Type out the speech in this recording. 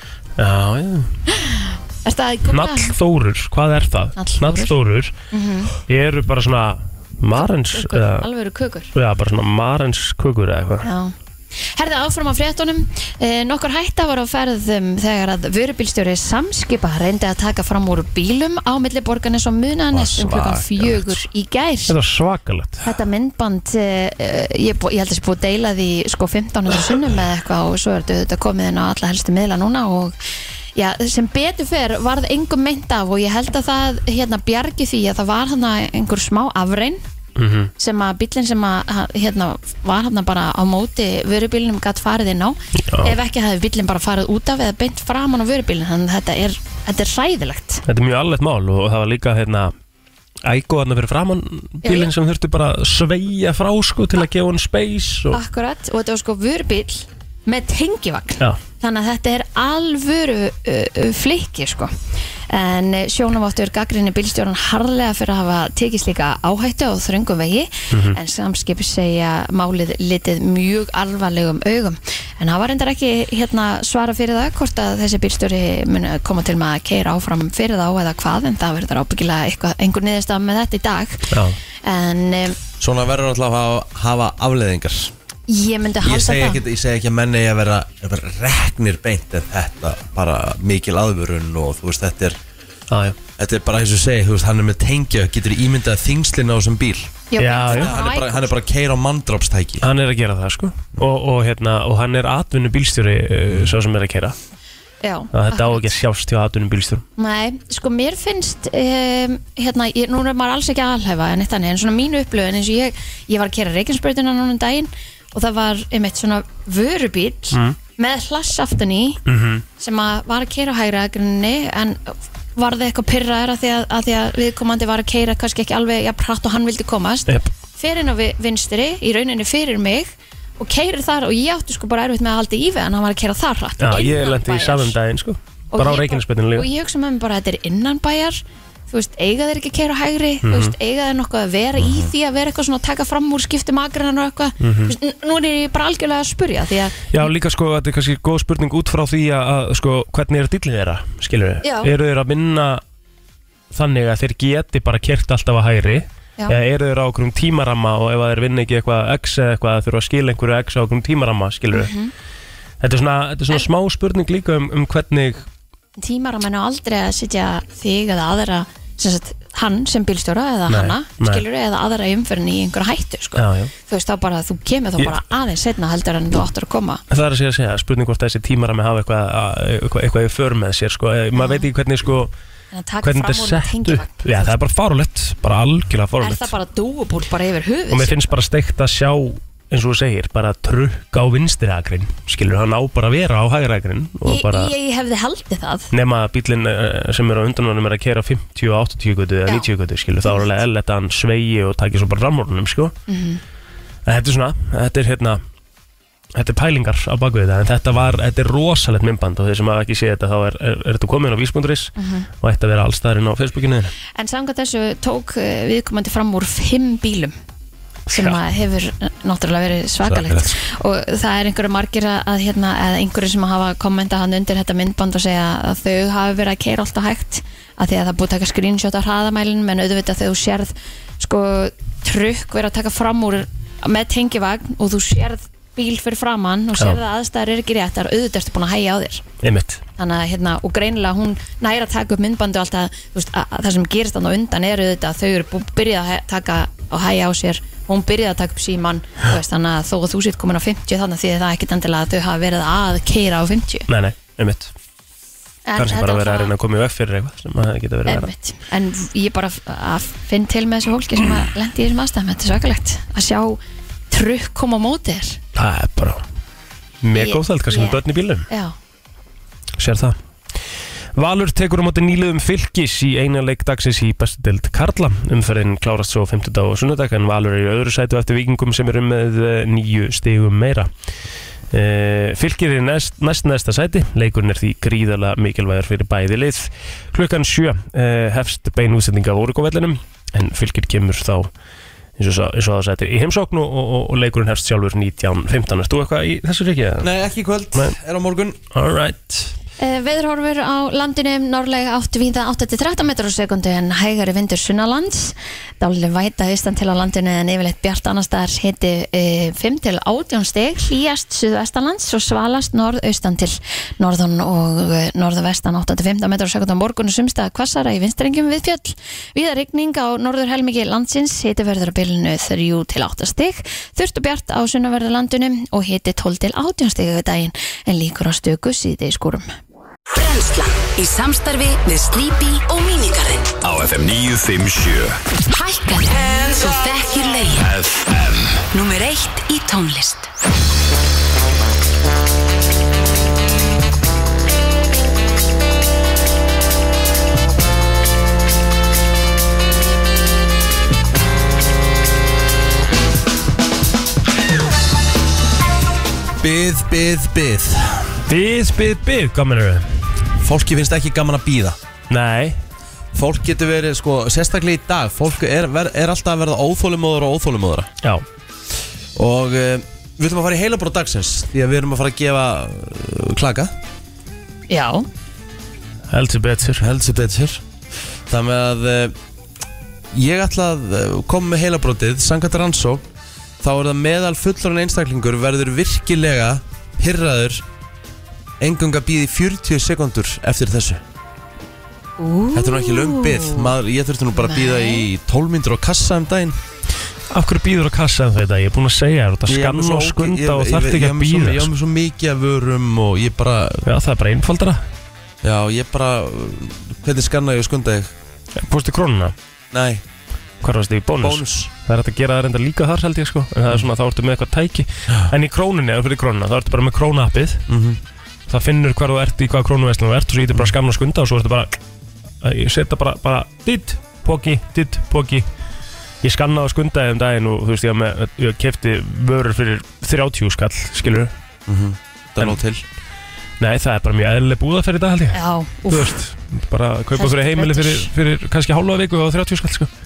Já, já Er það að googla? Nallþórur, hvað er það? Nallþórur. Mm. Nallþórur Eru bara svona Marens Kökur, eða, Mhm. alvöru kökur Já, bara svona marens kukur eða eitthvað Já, Herði áfram á fréttunum eh, Nokkur hætta var á ferðum þegar að vörubílstjóri samskipa reyndi að taka fram úr bílum á milli borgarnes og munanes Var um klukkan svakalegt. fjögur í gær Þetta er svakalegt Þetta myndband eh, eh, ég, er bú- ég held að sé búið að deila því sko 1500 sunnum eða eitthvað og svo er þetta auðvitað komið inn á alla helstu miðla núna og já, sem betur fer varð engum mynd af og ég held að það hérna bjargi því að það var hann einhver smá afrein Mhm. sem að bílinn sem að ha- hérna, var hann bara á móti vörubílinum gætt farið inn á Já. ef ekki hefði bílinn bara farið út af eða beint framan á vörubílinn þannig að þetta er, þetta er hræðilegt Þetta er mjög alveg mál og það var líka hérna ægó þarna fyrir framann Já, bílinn sem þurfti bara að sveigja frá sko til að gefa hann space og akkurat og þetta var sko vörubíl með tengivagn Já, Þannig að þetta er alvöru uh, uh, flikki sko. En uh, sjónaváttur gaggrinni bílstjóran harlega fyrir að hafa tekið slíka áhættu á þröngum vegi Mhm. en samskipi segja málið litið mjög alvarlegum augum. En það var reyndar ekki hérna, svara fyrir það hvort að þessi bílstjóri mun koma til með að keira áfram fyrir þá eða hvað en það verður ábyggilega eitthvað, einhver niðurstaf með þetta í dag. já, En um, Svona verður alltaf að hafa- hafa afleðingar ég myndi halda ég segi, það. ekki, ég segi ekki að menni að vera, að vera reknir beint en þetta bara mikil aðvörun og þú veist þetta er já, já. Þetta er bara eins og ég segi, þú veist, hann er með tengja getur ímyndað þingslinn á þessum bíl Já, já. hann er, bara, hann er bara að keira á manndrápstæki Hann er að gera það sko og, og, hérna, og hann er atvinnu bílstjóri uh, svo sem er að keira Já, að þetta á akkurat. ekki að sjást hjá atvinnu bílstjórum Nei, sko mér finnst um, hérna, ég, núna er maður alls ekki að alhæfa en, eitt þannig, en svona mínu upplöðin eins og ég ég var að kera reikinsbreytina núna um daginn og það var einmitt svona vörubíl Mm. Mhm. með hlassaftun í -hmm. sem að var að kera á hægra agrinni en var það eitthvað pyrraður að því að, að því að viðkomandi var að keira kannski ekki alveg jafn hratt og hann vildi komast yep. fer inn á vi- vinstri, í rauninni fyrir mig og keirir þar og ég átti sko bara erfitt með að halda í við en hann var að keira þar hratt Já, ég Innan lendi í bæjar samum daginn sko og bara á ég reikinsbyrðinu og líka ég hugsa með mér bara að þetta er innan bæjar þú veist, eiga þeir ekki að keira á hægri þú veist, Mhm. eiga þeir nokkuð að vera í því að vera eitthvað svona að taka fram úr skiptum agrann og eitthvað Mhm. þú veist, n- nú er ég bara algjörlega að spurja því að Já, líka sko, þetta er kannski góð spurning út frá því að, að sko, hvernig er dillin þeirra, skilur við? Já. Eru þeir að vinna þannig að þeir geti bara kert alltaf að hægri? Já. Eða eru þeir á okkur um tímaramma og ef að þeir vinna ekki eitthvað x eða eitthvað þurfa að skila einhverju x á okkur um tímaramma, skilur við? Mhm. Þetta er svona, þetta er svona smá spurning líka um, um hvernig, tímar að menna aldrei að sitja þig eða aðra sem sagt, hann sem bílstjóra eða Nei, hanna nei. skilur eða aðra í umferðinni í einhverja hættu sko. Já, já. þú veist þá bara að þú kemur þá Ég- bara aðeins setna heldur en þú áttur að koma það er að segja að segja, spurning hvort þessi tímarammi hafa eitthvað, að- eitthvað, eitthvað í för með sér, sko, Eh, maður veit ekki hvernig, sko, en að taka hvernig fram þetta úr er sett tengivagn upp. Já, það er bara farulegt, bara algjörlega er farulegt. það bara dúubúl bara yfir höfuð og mér sér? finnst bara steikt að sjá eins og þú segir, bara trukk á vinstriakrin skilur, hann á bara að vera á hægrakrin og ég, bara ég hefði haldið það nema að bílinn eh, sem er á undanvænum er að kera 50, 80 gutu eða Já. 90 gutu skilur, þá er alveg ell að hann sveigi og taki svo bara rammorunum sko. Mhm. en þetta er svona, þetta er hérna þetta er pælingar á baku þetta en þetta var, þetta er rosalegt myndband og þeir sem hafa ekki séð þetta þá er, er, er þetta komin á vísbunduris Mhm. og þetta vera allstæðurinn á Facebookinu þínu. En samkvæmt þessu tók eh, viðkomandi fram úr fimm bílum sem Já. sko. að hefur eh, náttúrulega verið svakalegt og það er einhverju margir að, að hérna, eða einhverju sem hafa kommenta hann undir þetta myndband og segja að þau hafi verið að keira alltaf hægt að því að það er búið að taka screenshot á hraðamælin menn auðvitað þegar þú sérð sko trukk verið að taka fram úr með tengivagn og þú sérð bíl fyrir framann og Já. sérð að aðstæður er ekki réttar auðvitað ertu búin að hægja á þér einmitt, þannig að hérna, og greinilega hún næra að taka upp myndbandi og alltaf þú veist, að, að það sem gerist þannig undan er auðvitað að þau eru bú- byrjað að he- taka og hæja á sér og hún byrjaði að taka upp síman veist, þannig að þó að þú sitt komin á 50 þannig að því að það ekkit endilega að þau hafa verið að keira á 50 nei nei, einmitt En kannski þetta er bara verið að svona- reyna að koma í veg fyrir eitthvað sem að geta verið að vera Einmitt. En ég bara f- að finn til með þessu fólki sem að lendi í þessum aðstæðum þetta er svakalegt að sjá trukk koma á móti þér Það er bara Ég- mega óþæld, kannski ég- með börn í bílum Já, Sér það Valur tekur á móti nýliðum fylgis í eina leik dagsins í bestu deild Karla umferðin klárast svo 50 og sunnudag en Valur er í öðru sætu eftir vikingum sem eru með eh, nýju stigum meira Uh, fylgir er næst, næst næsta sæti leikurinn er því gríðala mikilvægur fyrir bæði lið klukkan 7 uh, hefst bein útsending af órukovellinum en fylgir kemur þá eins og, sa- eins og það sætir í heimsókn og, og, og leikurinn hefst sjálfur 19.15 Erst þú eitthvað í þessu reikið? Nei, ekki í kvöld, Nei. er á morgun Alright Eh, Veðurhorfur á landinu um norðlega átt víða 8-13 metrar á sekundu en hægari vindur sunnalands dálileg væta austan til á landinu en yfirleitt bjart annars staðar hiti eh, 5-18 steg hlýjast suðvestanlands og svalast norðaustan til norðan og eh, norðvestan 8-15 metrar á sekundu á morgunu sumstaða kvassara í vinstrengjum við fjöll viða rigning á norður helmingi landsins hiti verður á bylunu 3-8 steg þurft og bjart á sunnaverðu landinu og hiti 12-18 steg við daginn en líkur á stöku síðið Brennslan í samstarfi við Sleepy og Minigarinn Á FM 957 Hækkar Svo þekkir legin FM Númer eitt í tónlist Bið, bið, bið Bið, bið, bið, hvað mennur við? Fólki finnst ekki gaman að býða Nei, Fólk getur verið, sko, sérstaklega í dag Fólk er, ver, er alltaf að verða óþólumóður og óþólumóðura já, Og uh, við ætlum að fara í heilabrót dagsins Því að við erum að fara að gefa uh, klaka Já, heldur betur Heldur betur Þannig að uh, ég ætla að uh, koma með heilabrótið Sankat rannsók Þá er það meðal fullorinn einstaklingur Verður virkilega pyrraður Engunga býði 40 sekundur eftir þessu Þetta er nú ekki löng bið Maður, Ég þurfti nú bara að býða í 12 myndur og kassa um daginn Af hverju býður á kassa en þetta? Ég er búin að segja þér, þú ert að Ég er skanna með svo og ógeð- skunda ég- og ég- þarft ég ekki er að með svo- býða Ég hef sko. með svo mikið af vörum og ég bara Já, það er bara einfaldara Já, ég bara Hvernig skanna ég og skunda ég? Fórstu í krónuna? Nei, Hvað varstu í bónus? bónus Það er hægt að gera það reynda líka þar held ég sko En það er svona, þá ertu með eitthvað tæki En í krónunni, eða fyrir krónuna, þá ertu bara með krónappið Mhm. Það finnur hvar þú ert í hvaða krónuveslun þú ert Og svo getur bara að skamna og skunda og svo ertu bara að Ég setja bara, bara, ditt, póki, ditt, póki Ég skannaði og skundaði um daginn og þú veist ég var með, ég kefti vörur fyrir 30 skall, skilur Mhm. Það er nóg til Nei, það er bara mjög eðlileg búðaferð í dag held ég já, Þú úf, veist, bara að kaupa Heldur fyrir heimili betur. fyrir, fyrir kannski hálfa viku og 30 skall sko